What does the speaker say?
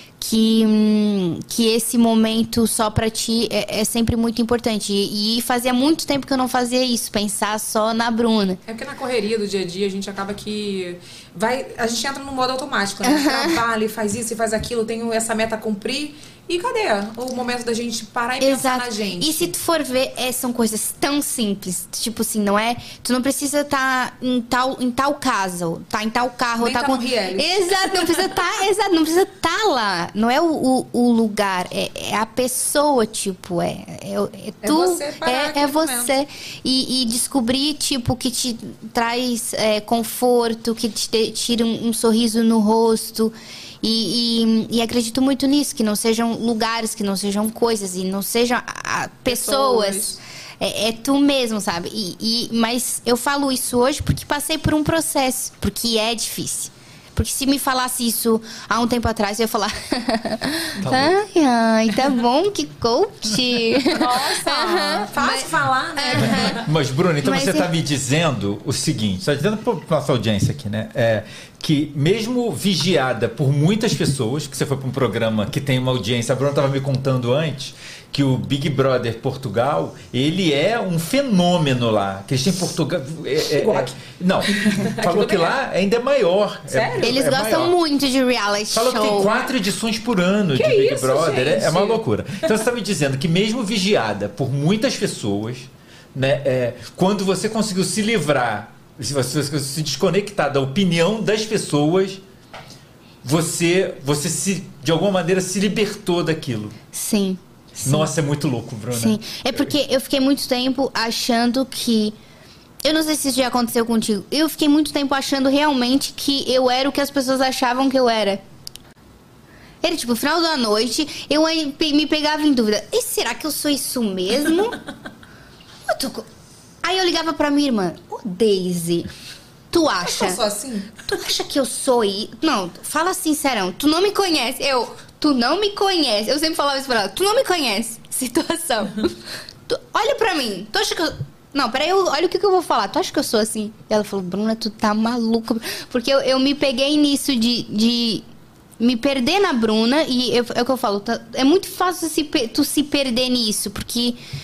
que, hum, que esse momento só pra ti é, é sempre muito importante. E, e fazia muito tempo que eu não fazia isso, pensar só na Bruna. É porque na correria do dia a dia a gente acaba que vai, a gente entra no modo automático, né? Trabalha, e faz isso e faz aquilo, tenho essa meta a cumprir. E cadê o momento da gente parar e pensar na gente? E se tu for ver, é, são coisas tão simples. Tipo assim, não é? Tu não precisa estar em, tal, em tal casa, tá em tal carro, Nem tá tá com. Exato, não precisa estar. exato, não precisa estar lá. Não é o, o, o lugar, é, é a pessoa, tipo, é. É, é É tu. você parar é, é você. E, e descobrir, tipo, que te traz é, conforto, que te de- tira um, um sorriso no rosto. E, e- e acredito muito nisso, que não sejam lugares, que não sejam coisas, e não sejam ah, pessoas. Pessoas. É, é tu mesmo, sabe? E, e- mas eu falo isso hoje porque passei por um processo, porque é difícil. Porque se me falasse isso há um tempo atrás, eu ia falar. ai, ai, tá bom, que coach. Nossa, fácil falar, né? Mas, Bruno, então Mas você está me dizendo o seguinte, só dizendo para nossa audiência aqui, né? É, que mesmo vigiada por muitas pessoas, que você foi para um programa que tem uma audiência, a Bruna estava me contando antes, que o Big Brother Portugal, ele é um fenômeno lá. Que eles têm Portugal. é- é- é- não, falou que lá ainda é maior. É- Sério? Eles é gostam maior. muito de reality Falou que tem show. quatro edições por ano Que de Big isso, Brother. É- É uma loucura. Então você está me dizendo que mesmo vigiada por muitas pessoas, né, é, quando você conseguiu se livrar, se você conseguiu se desconectar da opinião das pessoas, você, você se, de alguma maneira se libertou daquilo. Sim. Sim. Nossa, é muito louco, Bruna. Sim. É porque eu fiquei muito tempo achando que. Eu não sei se isso já aconteceu contigo. Eu fiquei muito tempo achando realmente que eu era o que as pessoas achavam que eu era. Era tipo, no final da noite, eu me pegava em dúvida. E será que eu sou isso mesmo? Eu tô Aí eu ligava pra minha irmã. Ô, Daisy, tu acha? Eu sou assim? Tu acha que eu sou isso? Não, fala sincerão. Tu não me conhece. Eu, tu não me conhece. Eu sempre falava isso pra ela. Tu não me conhece. Situação. Tu- olha pra mim. Tu acha que eu... Não, peraí, eu, olha o que, que eu vou falar. Tu acha que eu sou assim? E ela falou, Bruna, tu tá maluca. Porque eu, eu me peguei nisso de, de me perder na Bruna. E eu- é o que eu falo. tá- é muito fácil se, tu se perder nisso. Porque...